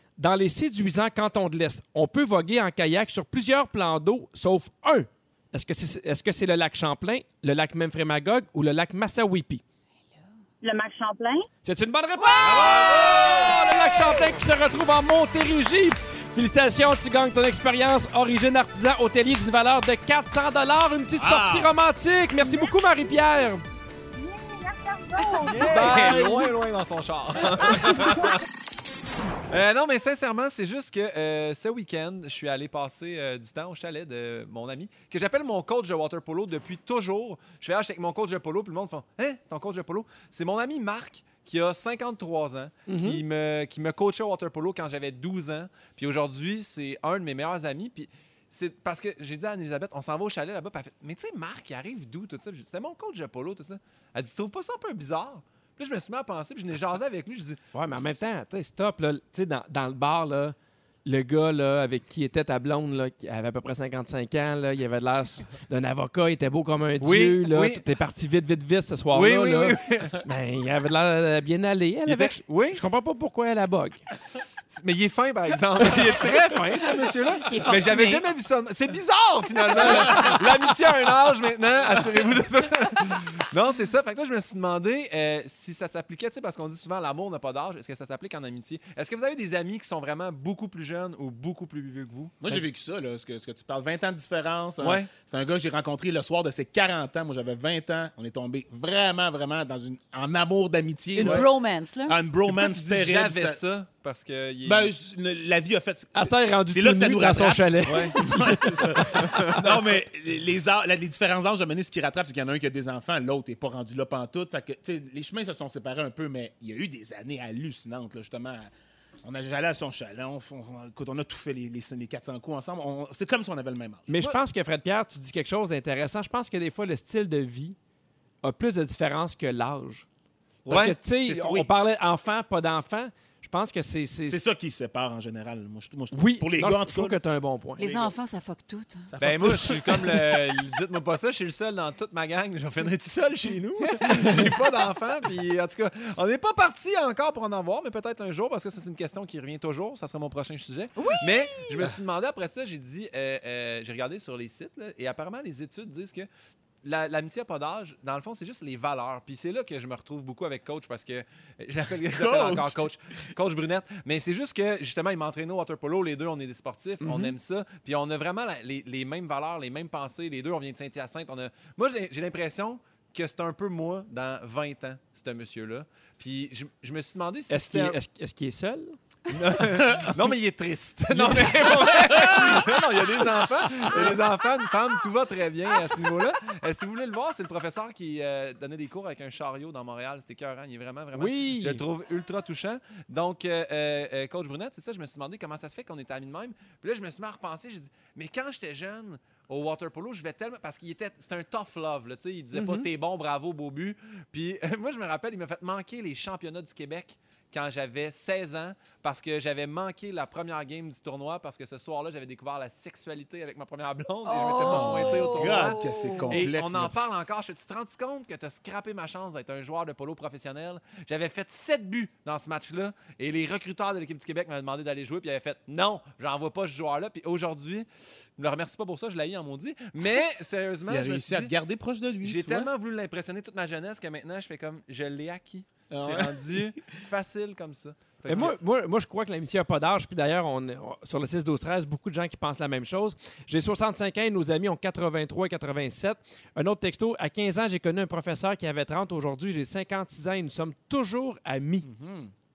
dans les séduisants cantons de l'Est. On peut voguer en kayak sur plusieurs plans d'eau, sauf un. Est-ce que c'est est -ce c'est le lac Champlain, le lac Memphremagog ou le lac Massawippi? Le Mac Champlain. C'est une bonne réponse! Bravo! Le lac Champlain qui se retrouve en Montérégie. Félicitations, tu gagnes ton expérience origine artisan hôtelier d'une valeur de 400 Une petite Ah! sortie romantique. Merci beaucoup, Marie-Pierre. Bye. loin, loin dans son char. Euh, non, mais sincèrement, c'est juste que euh, ce week-end, je suis allé passer euh, du temps au chalet de mon ami, que j'appelle mon coach de water polo depuis toujours. Je fais ah, je suis avec mon coach de polo, puis le monde fait Hein, ton coach de polo C'est mon ami Marc, qui a 53 ans, qui, me, qui me coachait au water polo quand j'avais 12 ans. Puis aujourd'hui, c'est un de mes meilleurs amis. Puis c'est parce que j'ai dit à Anne-Elisabeth, on s'en va au chalet là-bas. Puis elle fait, mais tu sais, Marc, il arrive d'où tout ça? Puis j'ai dit, C'est mon coach de polo, tout ça. Elle dit, tu trouves pas ça un peu bizarre? Puis là, je me suis mis à penser, puis je n'ai jasé avec lui. Je dis, Ouais, mais en même temps, tu sais, stop, là, tu sais, dans, dans le bar, là, le gars là, avec qui était ta blonde, là, qui avait à peu près 55 ans, là, il avait l'air s- d'un avocat, il était beau comme un Oui, dieu. Là, oui. T'es parti vite, vite, vite ce soir-là. Oui, oui, là. oui, Ben, il avait l'air bien allé. Elle Il avait- était- oui. Je comprends pas pourquoi elle a bug. mais il est fin, par exemple. il est très fin, ce monsieur-là. Qui est Mais fortuné. j'avais jamais vu ça. C'est bizarre, finalement. là. L'amitié a un âge maintenant. Assurez-vous de ça. non, c'est ça. Fait que là, je me suis demandé euh, si ça s'appliquait, tu sais, parce qu'on dit souvent l'amour n'a pas d'âge. Est-ce que ça s'applique en amitié? Est-ce que vous avez des amis qui sont vraiment beaucoup plus jeunes ou beaucoup plus vieux que vous? Moi, j'ai vécu ça, là. Ce que, ce que tu parles, 20 ans de différence. hein. Ouais. C'est un gars que j'ai rencontré le soir de ses 40 ans. Moi, j'avais 20 ans. On est tombé vraiment, vraiment dans une, en amour d'amitié. Une là. bromance, là. En une bromance Pourquoi tu dis terrible. J'avais Ça- ça parce que. il est- Ben, je- le- la vie a fait. Elle s'est rendue C'est là tout que ça nue nous dans son rattrape. chalet. Ouais. c'est ça. non, mais les, âges- la- les différents âges de mener, ce qui rattrape, c'est qu'il y en a un qui a des enfants, l'autre n'est pas rendu là pantoute. Fait que, tu sais, les chemins se sont séparés un peu, mais il y a eu des années hallucinantes, là, justement. On a j'allais à son chalet, on, on- écoute, on a tout fait les, les, les 400 coups ensemble. On- C'est comme si on avait le même âge. Mais je pense que Fred Pierre, tu dis quelque chose d'intéressant. Je pense que des fois, le style de vie a plus de différence que l'âge. Parce Ouais, que, tu c'est sais, ça, on oui. parlait enfant, pas d'enfant. Je pense que c'est. c'est- C'est ça qui sépare en général. Moi, je, moi, je- Oui, pour les Non, je- gars, en Je tout trouve cas. que tu as un bon point. Les enfants, ça fuck tout. hein. ça fait- Ben moi, je suis comme le... Dites-moi pas ça, je suis le seul dans toute ma gang. J'en finirai tout seul chez nous. J'ai pas d'enfants. Puis en tout cas, on n'est pas parti encore pour en avoir, mais peut-être un jour, parce que ça, c'est une question qui revient toujours. Ça sera mon prochain sujet. Mais je me suis demandé après ça, j'ai dit... euh, euh, j'ai regardé sur les sites, là, et apparemment, les études disent que la- L'amitié à pas d'âge, dans le fond, c'est juste les valeurs. Puis c'est là que je me retrouve beaucoup avec coach parce que je l'appelle je l'appelle Coach! encore coach, coach Brunette. Mais c'est juste que justement, il m'entraîne au water polo. Les deux, on est des sportifs, on aime ça. Puis on a vraiment la- les, les mêmes valeurs, les mêmes pensées. Les deux, on vient de Saint-Hyacinthe. On a... Moi, j'ai j'ai l'impression que c'est un peu moi dans 20 ans, ce monsieur-là. Puis je, je me suis demandé si Est-ce qu'il c'était est, est-ce- est-ce qu'il est seul? non, mais il est triste. non, mais pour vrai. Non, il y a des enfants. Il y a des enfants, une femme, tout va très bien à ce niveau-là. Euh, si vous voulez le voir, c'est le professeur qui euh, donnait des cours avec un chariot dans Montréal. C'était écœurant. Il est vraiment, vraiment. Oui. Je le trouve ultra touchant. Donc, euh, euh, euh, Coach Brunette, c'est ça, je me suis demandé comment ça se fait qu'on est amis de même. Puis là, je me suis mis à repenser. J'ai dit, mais quand j'étais jeune, au water polo, je vais tellement. Parce qu'il était. C'était un tough love, là. Tu sais, il disait pas t'es bon, bravo, beau but. Puis euh, moi, je me rappelle, il m'a fait manquer les championnats du Québec quand j'avais 16 ans parce que j'avais manqué la première game du tournoi parce que ce soir-là, j'avais découvert la sexualité avec ma première blonde et je m'étais pas Oh! pointé au tournoi. God, que c'est Et complexe. on en là. parle encore. Je te rends compte que tu as scrappé ma chance d'être un joueur de polo professionnel? J'avais fait 7 buts dans ce match-là et les recruteurs de l'équipe du Québec m'avaient demandé d'aller jouer puis ils avaient fait non, j'en vois pas ce joueur-là. Puis aujourd'hui, je ne le remercie pas pour ça, je l'ai en maudit. Mais sérieusement, Il a je me réussi suis à dit, te garder proche de lui. j'ai tu vois. tellement voulu l'impressionner toute ma jeunesse que maintenant, je fais comme je l'ai acquis. Ah c'est ouais? rendu facile comme ça. Fait Mais que- moi, moi, moi, je crois que l'amitié n'a pas d'âge. Puis d'ailleurs, on, on- sur le 6, 12, 13, beaucoup de gens qui pensent la même chose. J'ai 65 ans et nos amis ont 83 et 87. Un autre texto, à 15 ans, j'ai connu un professeur qui avait 30. Aujourd'hui, j'ai 56 ans et nous sommes toujours amis.